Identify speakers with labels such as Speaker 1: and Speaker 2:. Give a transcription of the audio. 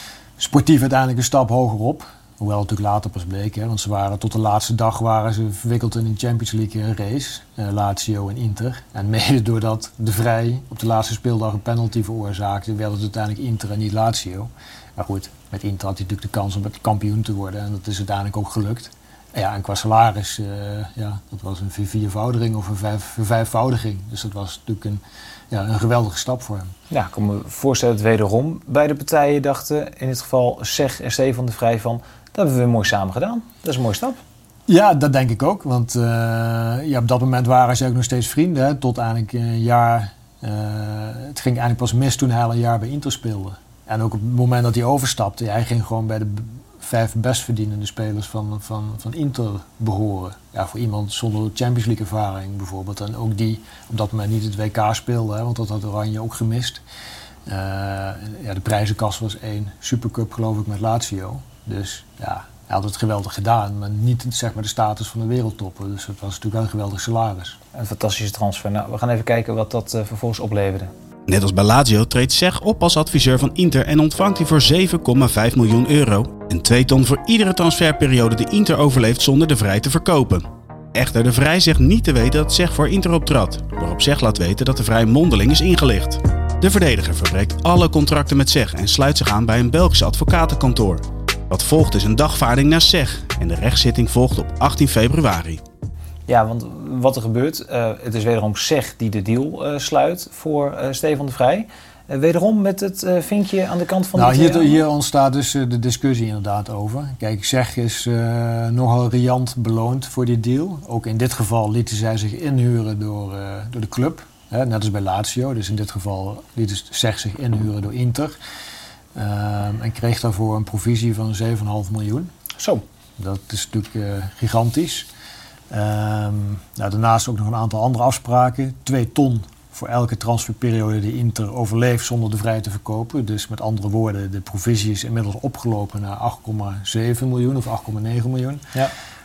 Speaker 1: sportief uiteindelijk een stap hogerop. Hoewel het natuurlijk later pas bleek, want ze waren tot de laatste dag waren ze verwikkeld in een Champions League race, uh, Lazio en Inter. En mede doordat de Vrij op de laatste speeldag een penalty veroorzaakte, werd het uiteindelijk Inter en niet Lazio. Maar goed, met Inter had hij natuurlijk de kans om kampioen te worden en dat is uiteindelijk ook gelukt. Ja, en qua salaris, uh, ja, dat was een viervoudiging of een vijf, vijfvoudiging. Dus dat was natuurlijk een, ja, een geweldige stap voor hem.
Speaker 2: Ja, ik kan me voorstellen dat wederom beide partijen dachten, in dit geval Zeg en Stefan de Vrij, van dat hebben we mooi samen gedaan. Dat is een mooie stap.
Speaker 1: Ja, dat denk ik ook. Want ja, op dat moment waren ze ook nog steeds vrienden. Hè, tot eigenlijk een jaar. Uh, het ging eigenlijk pas mis toen hij al een jaar bij Inter speelde. En ook op het moment dat hij overstapte, hij ging gewoon bij de vijf best verdienende spelers van, van, van Inter behoren. Ja, voor iemand zonder Champions League ervaring bijvoorbeeld. En ook die op dat moment niet het WK speelde, want dat had Oranje ook gemist. Uh, ja, de prijzenkast was één Supercup geloof ik met Lazio. Dus ja, hij had het geweldig gedaan, maar niet zeg maar, de status van de wereldtoppen. Dus het was natuurlijk wel een geweldig salaris.
Speaker 2: Een fantastische transfer. Nou, we gaan even kijken wat dat uh, vervolgens opleverde.
Speaker 3: Net als bij Lazio treedt Zeg op als adviseur van Inter en ontvangt hij voor 7,5 miljoen euro. En 2 ton voor iedere transferperiode die Inter overleeft zonder de Vrij te verkopen. Echter, de Vrij zegt niet te weten dat Zeg voor Inter optrad, waarop Zeg laat weten dat de Vrij mondeling is ingelicht. De verdediger verbreekt alle contracten met Zeg en sluit zich aan bij een Belgisch advocatenkantoor. Wat volgt is een dagvaarding naar SEG en de rechtszitting volgt op 18 februari.
Speaker 2: Ja, want wat er gebeurt, uh, het is wederom SEG die de deal uh, sluit voor uh, Stefan de Vrij. wederom met het vinkje aan de kant van
Speaker 1: nou,
Speaker 2: de
Speaker 1: hier, hier ontstaat dus de discussie inderdaad over. Kijk, SEG is nogal riant beloond voor die deal. Ook in dit geval lieten zij zich inhuren door, door de club. Hè, net als bij Lazio. Dus in dit geval liet SEG zich inhuren door Inter. Um, en kreeg daarvoor een provisie van 7,5 miljoen.
Speaker 2: Zo.
Speaker 1: Dat is natuurlijk uh, gigantisch. Um, nou, daarnaast ook nog een aantal andere afspraken. 2 ton voor elke transferperiode die Inter overleeft zonder de vrij te verkopen. Dus met andere woorden, de provisie is inmiddels opgelopen naar 8,7 miljoen of 8,9 miljoen.
Speaker 2: Ja.